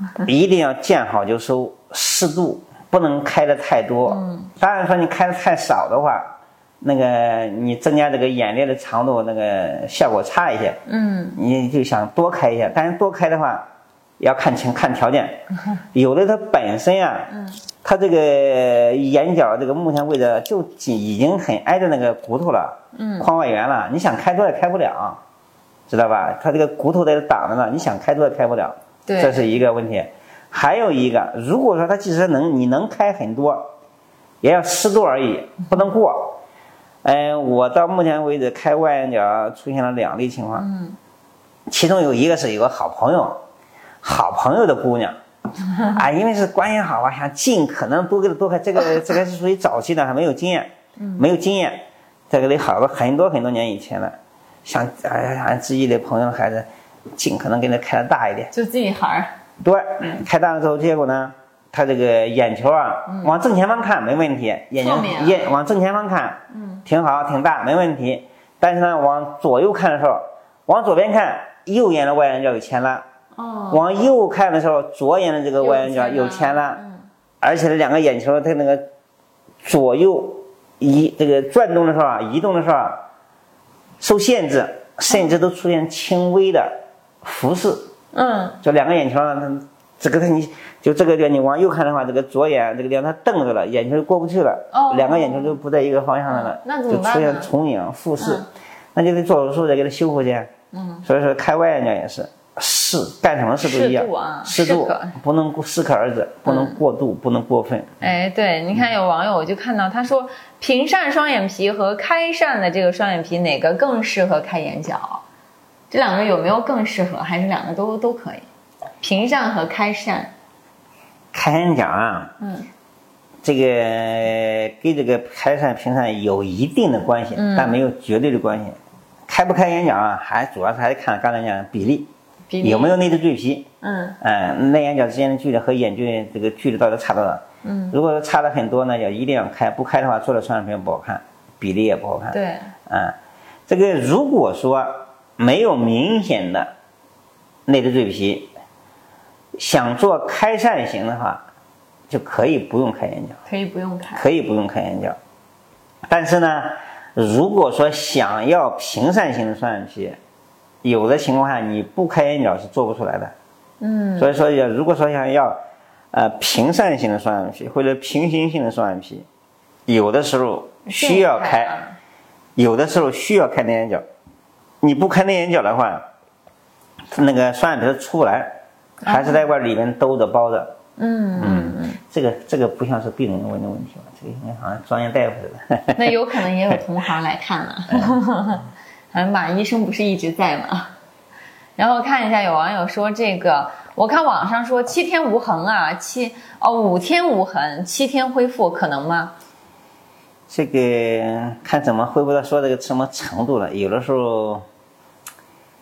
一定要见好就收，适度，不能开的太多。嗯，当然说你开的太少的话，那个你增加这个眼裂的长度，那个效果差一些。嗯，你就想多开一下，但是多开的话，要看情看条 件。有的它本身啊，它这个眼角这个目前位置啊就紧已经很挨着那个骨头了，嗯，眶外缘了，你想开多也开不了，知道吧？它这个骨头在这挡着呢，你想开多也开不了，对这是一个问题。还有一个，如果说它即使能你能开很多，也要适度而已，不能过。嗯，我到目前为止开外眼角出现了两例情况，嗯，其中有一个是有个好朋友，好朋友的姑娘，啊，因为是关系好啊，想尽可能多给她多开，这个这个是属于早期的，还没有经验，没有经验，这个得好了很多很多年以前了，想哎呀，俺自己的朋友的孩子，尽可能给他开的大一点。就自己孩儿。对，开大了之后，结果呢，他这个眼球啊，往正前方看没问题，眼睛嗯侧面啊眼往正前方看，嗯，挺好，挺大，没问题。但是呢，往左右看的时候，往左边看，右眼的外眼角有前拉；哦，往右看的时候，左眼的这个外眼角有前拉，嗯而且两个眼球它那个左右移这个转动的时候啊，移动的时候啊，受限制，嗯甚至都出现轻微的辐射。嗯就两个眼球啊，它这个它你就这个地方你往右看的话，这个左眼这个地方它瞪着了，眼球过不去了，哦两个眼球就不在一个方向上了，那怎就么办出呢现重影、复视。嗯那就得做手术再给它修回去。嗯，所以说开外眼角也是适，干什么事都一样适度啊，适适度可，嗯不能过适可而止，不能过度，不能过分。哎，对，你看有网友就看到他说，平扇双眼皮和开扇的这个双眼皮哪个更适合开眼角？这两个有没有更适合？还是两个都都可以？平扇和开扇，开眼角啊，嗯这个跟这个开扇平扇有一定的关系，嗯但没有绝对的关系。开不开眼角啊，还主要是还得看刚才讲的比例，比例有没有内眦赘皮。嗯嗯，内眼角之间的距离和眼距这个距离到底差多少？嗯，如果差的很多呢，要一定要开，不开的话，做的双眼皮不好看，比例也不好看。对，啊，这个如果说没有明显的内眦赘皮，想做开扇型的话，就可以不用开眼角，可以不用开。可以不用开眼角。但是呢，如果说想要平扇型的双眼皮，有的情况下你不开眼角是做不出来的。嗯所以说，要如果说想要，呃，平扇型的双眼皮或者平行性的双眼皮，有的时候需要这个开，啊有的时候需要开内眼角。你不开内眼角的话，那个双眼皮儿出不来，啊还是在外里面兜着包着。嗯嗯嗯，这个这个不像是病人问的问题吧？这个应该好像专业大夫似 的。那有可能也有同行来看了。 哎，马医生不是一直在吗？然后看一下，有网友说这个，我看网上说七天无痕啊，七哦五天无痕，七天恢复可能吗？这个看怎么恢复到说这个什么程度了，有的时候